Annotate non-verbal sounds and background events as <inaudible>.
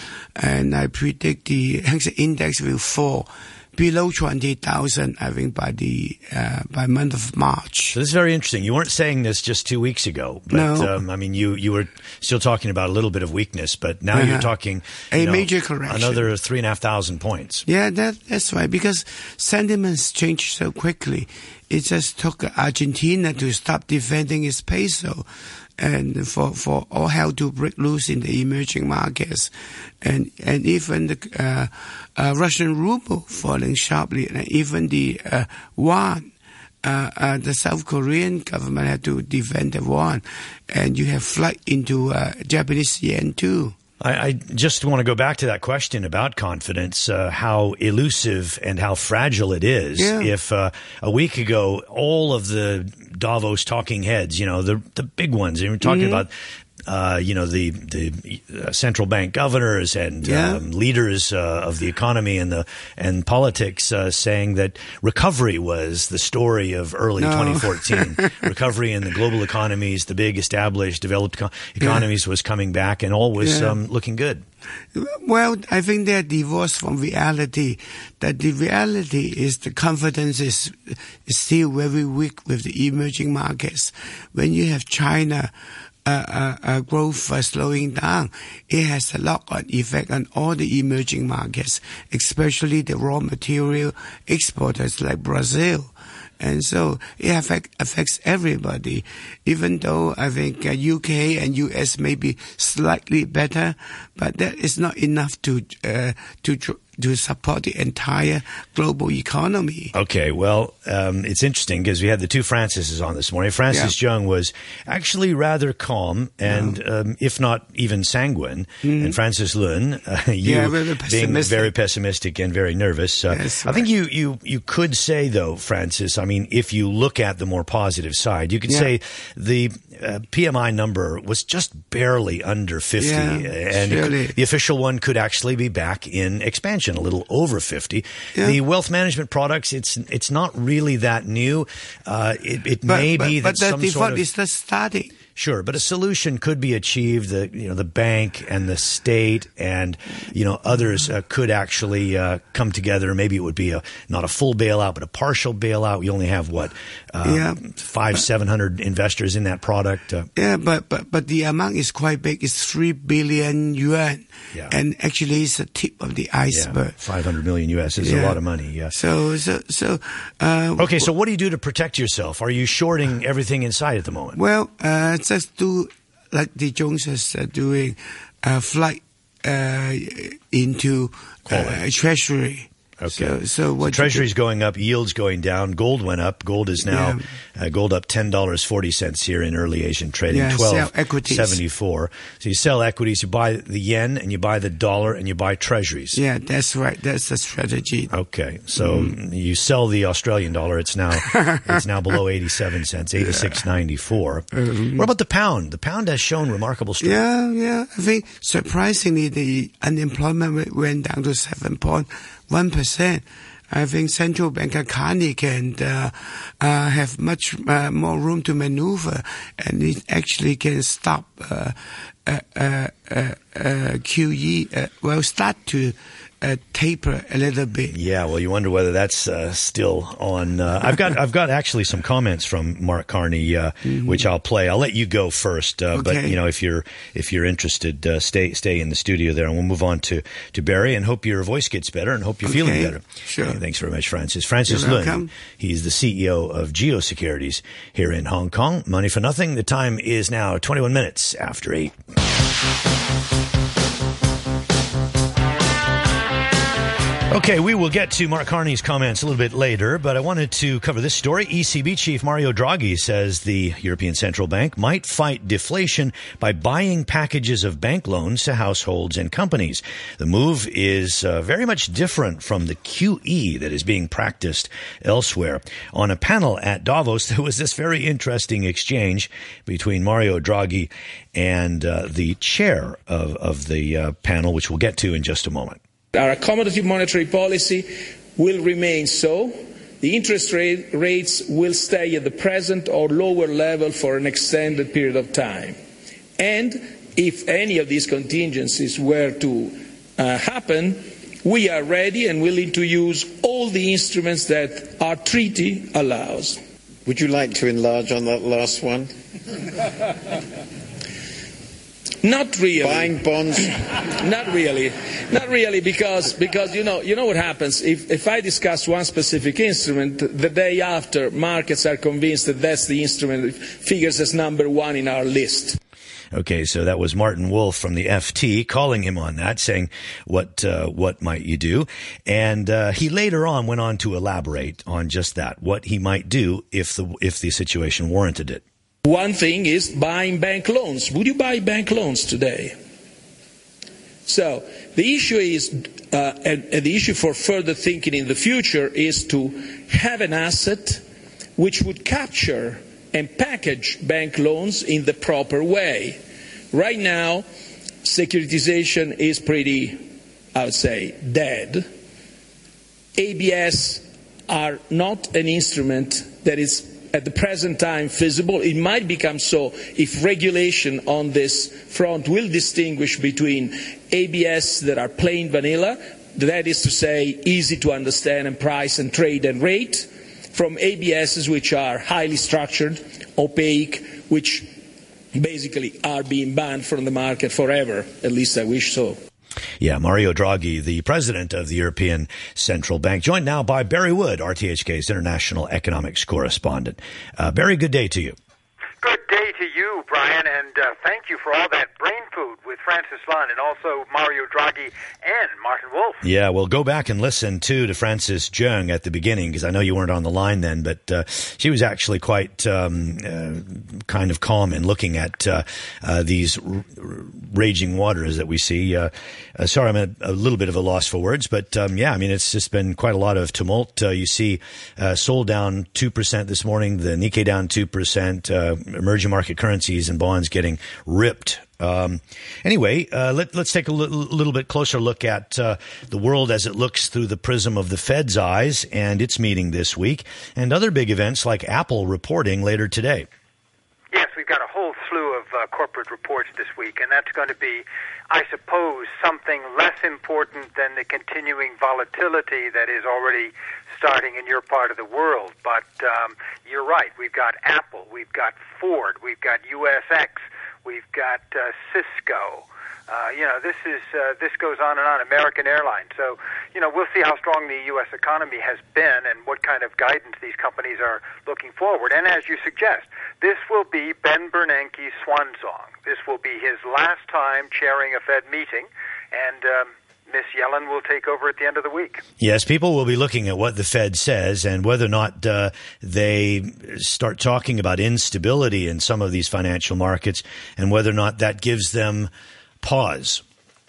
and I predict the Hang Seng Index will fall below twenty thousand. I think by the uh, by month of March. So this is very interesting. You weren't saying this just two weeks ago, but No. um, I mean, you you were still talking about a little bit of weakness, but now you're Uh-huh. talking A know, major correction. another three and a half thousand points. Yeah, that that's right. Because sentiments change so quickly. It just took Argentina to stop defending its peso, and for for all hell to break loose in the emerging markets, and and even the uh, uh, Russian ruble falling sharply, and even the uh, yuan. Uh, uh, the South Korean government had to defend the yuan, and you have flight into uh, Japanese yen too. I, I, just want to go back to that question about confidence, uh, how elusive and how fragile it is. Yeah. If uh, a week ago, all of the Davos talking heads, you know, the the big ones, and we're talking Mm-hmm. about. Uh, you know the the uh, central bank governors and Yeah. um, leaders uh, of the economy and the and politics uh, saying that recovery was the story of early No. 2014. <laughs> recovery in the global economies, the big established developed co- economies was coming back and all was Yeah. um, looking good. Well, I think they're divorced from reality. That the reality is the confidence is, is still very weak with the emerging markets. When you have China uh, growth slowing down, it has a knock-on effect on all the emerging markets, especially the raw material exporters like Brazil. And so it affect, affects everybody, even though I think uh, UK and US may be slightly better, but that is not enough to uh, to to support the entire global economy. Okay, well, um, it's interesting because we had the two Francises on this morning. Frances Cheung was actually rather calm and, um, if not even sanguine, and Francis Lun, <laughs> uh, you. Yeah, very being very pessimistic and very nervous. Uh, Yes, I think you, you you could say though, Francis. I mean, if you look at the more positive side, you could Yeah. say the uh, PMI number was just barely under fifty, Yeah, and it could- the official one could actually be back in expansion, a little over 50. Yeah. The wealth management products, it's it's not really that new. Uh, it it But, may but, be but that the some default sort of is just starting. Sure, but a solution could be achieved. The you know the bank and the state and you know others uh, could actually uh, come together. Maybe it would be a not a full bailout, but a partial bailout. We only have what uh, Yeah. five seven hundred investors in that product. Uh, Yeah, but, but, but the amount is quite big. It's 3 billion yuan. Yeah. And actually it's the tip of the iceberg. Yeah, five hundred million U.S. is a lot of money. Yes. So, so, so, uh, Okay, so what do you do to protect yourself? Are you shorting everything inside at the moment? Well, uh, just do like the Joneses are doing, a flight uh, into uh, treasury. Okay. So, so what? you Treasury's going up, yields going down, gold went up. Gold is now uh, gold up ten dollars forty cents here in early Asian trading. Yeah, Twelve equities. seventy four. So you sell equities, you buy the yen, and you buy the dollar, and you buy treasuries. Yeah, that's right. That's the strategy. Okay, so Mm-hmm. you sell the Australian dollar. It's now <laughs> it's now below eighty seven cents, eighty six ninety four. What about the pound? The pound has shown remarkable strength. Mm-hmm. Yeah, yeah. I think surprisingly, the unemployment rate went down to seven point one percent. I think central banker Carney can uh, uh, have much uh, more room to maneuver, and it actually can stop uh, uh, uh, QE. Uh, well, start to uh, taper a little bit. Yeah, well, you wonder whether that's uh, still on. Uh, I've got I've got actually some comments from Mark Carney, uh, which I'll play. I'll let you go first, uh, but Mm-hmm. You know if you're if you're interested, uh, stay stay in the studio there, and we'll move on to to Barry, and hope your voice gets better, and hope you're feeling better. sure. Okay, thanks very much, Francis. Francis You're He's the CEO of Geosecurities here in Hong Kong. Money for nothing. The time is now 21 minutes after eight. Thank you. Okay, we will get to Mark Carney's comments a little bit later, but I wanted to cover this story. ECB chief Mario Draghi says the European Central Bank might fight deflation by buying packages of bank loans to households and companies. The move is uh, very much different from the QE that is being practiced elsewhere. On a panel at Davos, <laughs> there was this very interesting exchange between Mario Draghi and uh, the chair of, of the uh, panel, which we'll get to in just a moment. Our accommodative monetary policy will remain so. The interest rate, rates will stay at the present or lower level for an extended period of time. And if any of these contingencies were to uh, happen, we are ready and willing to use all the instruments that our treaty allows. Would you like to enlarge on that last one? <laughs> Not really. Buying bonds. <clears throat> Not really, not really, because because you know you know what happens if if I discuss one specific instrument, the day after markets are convinced that that's the instrument that figures as number one in our list. Okay, so that was Martin Wolf from the FT calling him on that, saying, "What uh, what might you do?" And uh, he later on went on to elaborate on just that, what he might do if the if the situation warranted it. One thing is buying bank loans. Would you buy bank loans today? So the issue is, uh, and, and the issue for further thinking in the future is to have an asset which would capture and package bank loans in the proper way. Right now, securitization is pretty, I would say, dead. ABS are not an instrument that is at the present time feasible. It might become so if regulation on this front will distinguish between ABS that are plain vanilla, that is to say, easy to understand and price and trade and rate, from ABSs which are highly structured, opaque, which basically are being banned from the market forever. At least I wish so. Yeah, Mario Draghi, the president of the European Central Bank, joined now by Barry Wood, RTHK's international economics correspondent. Uh, Barry, good day to you. Good day to you, Brian, and uh, thank you for all that brain food with Francis Lun and also Mario Draghi and Martin Wolf. Yeah, well, go back and listen too to Frances Cheung at the beginning because I know you weren't on the line then, but uh, she was actually quite um, uh, kind of calm in looking at uh, uh, these r- raging waters that we see. Uh, sorry, I'm a little bit of a loss for words, but um, yeah, I mean it's just been quite a lot of tumult. you see, Seoul down two percent this morning, the Nikkei down two percent, emerging market currencies and bonds getting ripped um, anyway, uh, let, us take a l- little bit closer look at uh, the world as it looks through the prism of the Fed's eyes and its meeting this week, and other big events like Apple reporting later today. Yes, we've got a whole slew of uh, corporate reports this week, and that's going to be, I suppose, something less important than the continuing volatility that is already starting in your part of the world. But um, you're right. We've got Apple, we've got Ford, we've got USX. We've got uh, Cisco. Uh, you know, this is uh, this goes on and on. American Airlines. So, you know, we'll see how strong the U.S. economy has been and what kind of guidance these companies are looking forward. And as you suggest, this will be Ben Bernanke's swan song. This will be his last time chairing a Fed meeting, and um, Miss Yellen will take over at the end of the week. Yes, people will be looking at what the Fed says and whether or not uh, they start talking about instability in some of these financial markets and whether or not that gives them pause.